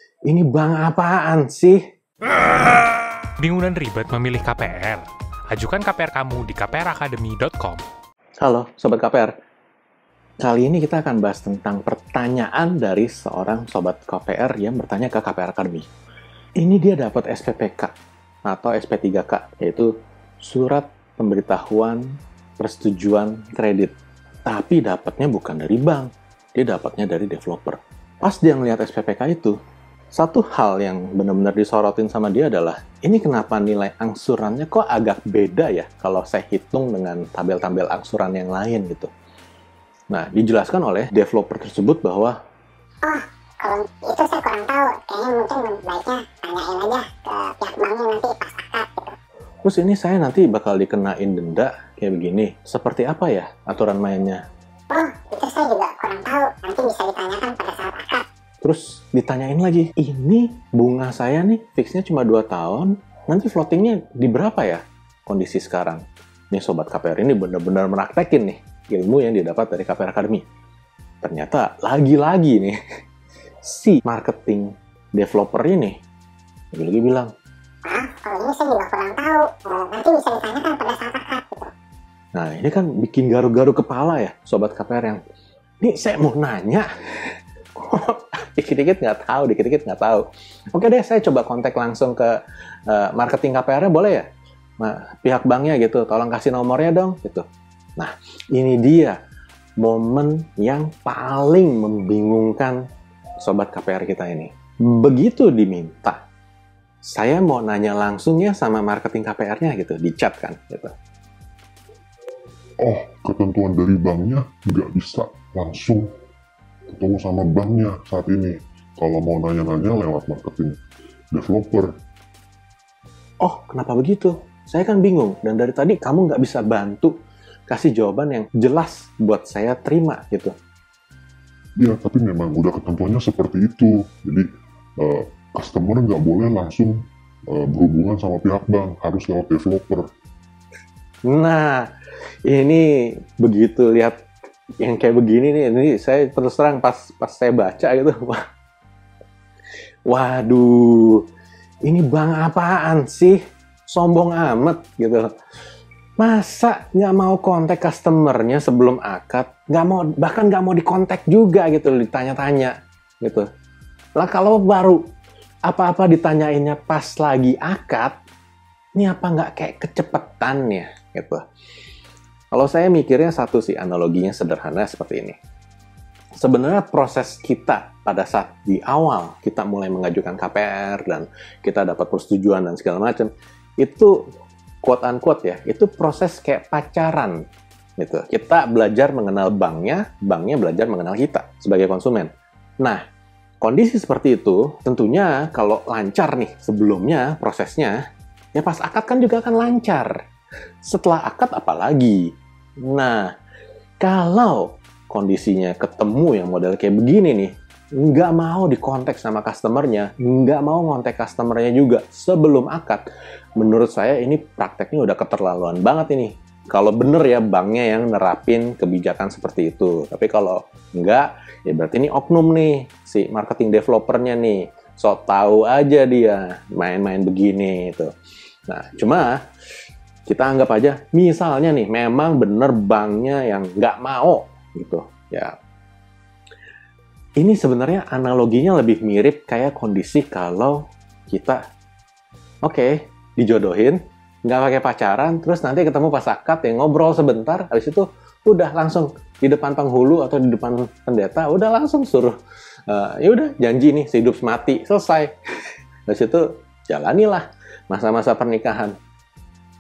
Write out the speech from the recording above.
ini bank apaan sih? Bingung dan ribet memilih KPR? Ajukan KPR kamu di kpracademy.com. Halo, Sobat KPR. Kali ini kita akan bahas tentang pertanyaan dari seorang Sobat KPR yang bertanya ke KPR Academy. Ini dia dapat SPPK atau SP3K, yaitu Surat Pemberitahuan Persetujuan Kredit. Tapi dapatnya bukan dari bank, dia dapatnya dari developer. Pas dia ngelihat SPPK itu, satu hal yang benar-benar disorotin sama dia adalah ini kenapa nilai angsurannya kok agak beda ya kalau saya hitung dengan tabel-tabel angsuran yang lain gitu. Nah, dijelaskan oleh developer tersebut bahwa Oh, kalau itu saya kurang tahu. Kayaknya mungkin baiknya tanyain aja ke pihak banknya nanti pas akad gitu. terus ini saya nanti bakal dikenain denda kayak begini. Seperti apa ya aturan mainnya? Oh, itu saya juga kurang tahu. Nanti bisa ditanyakan pada saat akad. Terus ditanyain lagi, ini bunga saya nih fixnya cuma 2 tahun, nanti floatingnya di berapa ya kondisi sekarang? Nih Sobat KPR ini benar-benar meraktekin nih ilmu yang didapat dari KPR Academy. Ternyata lagi-lagi nih, si marketing developer ini lagi-lagi bilang, Maaf, kalau ini saya juga kurang tahu. Eh, nanti bisa ditanyakan pada saat akad gitu. nah ini kan bikin garu-garu kepala ya Sobat KPR yang, ini saya mau nanya, dikit-dikit nggak tahu, dikit-dikit nggak tahu. Oke deh, saya coba kontak langsung ke eh, marketing KPR-nya boleh ya? Nah, pihak banknya gitu, tolong kasih nomornya dong gitu. Nah, ini dia momen yang paling membingungkan sobat KPR kita ini. Begitu diminta, saya mau nanya langsung ya sama marketing KPR-nya gitu, di chat kan gitu. oh ketentuan dari banknya nggak bisa langsung ketemu sama banknya saat ini. Kalau mau nanya-nanya lewat marketing developer. Oh, kenapa begitu? Saya kan bingung, dan dari tadi kamu nggak bisa bantu kasih jawaban yang jelas buat saya terima gitu. ya tapi memang udah ketentuannya seperti itu. Jadi eh, customer nggak boleh langsung eh, berhubungan sama pihak bank harus lewat developer. Nah, ini begitu lihat yang kayak begini nih, ini saya terus terang pas pas saya baca gitu, waduh, ini bank apaan sih? Sombong amat gitu. Masa nggak mau kontak customernya sebelum akad? Nggak mau, bahkan nggak mau dikontak juga gitu, ditanya-tanya gitu. Lah kalau baru apa-apa ditanyainnya pas lagi akad, ini apa nggak kayak kecepetan ya gitu. Kalau saya mikirnya satu sih analoginya sederhana seperti ini. Sebenarnya proses kita pada saat di awal kita mulai mengajukan KPR dan kita dapat persetujuan dan segala macam itu quote unquote ya itu proses kayak pacaran gitu. Kita belajar mengenal banknya, banknya belajar mengenal kita sebagai konsumen. Nah, kondisi seperti itu tentunya kalau lancar nih sebelumnya prosesnya ya pas akad kan juga akan lancar. Setelah akad apalagi. Nah, kalau kondisinya ketemu yang model kayak begini nih, nggak mau dikontak sama customernya, nggak mau ngontek customernya juga sebelum akad, menurut saya ini prakteknya udah keterlaluan banget ini. Kalau bener ya banknya yang nerapin kebijakan seperti itu. Tapi kalau enggak, ya berarti ini oknum nih si marketing developernya nih. So tahu aja dia main-main begini itu. Nah, cuma kita anggap aja misalnya nih memang bener banknya yang nggak mau gitu ya. Ini sebenarnya analoginya lebih mirip kayak kondisi kalau kita oke dijodohin nggak pakai pacaran terus nanti ketemu pas akad ya ngobrol sebentar habis itu udah langsung di depan penghulu atau di depan pendeta udah langsung suruh eh, ya udah janji nih sehidup semati selesai. Habis itu jalanilah masa-masa pernikahan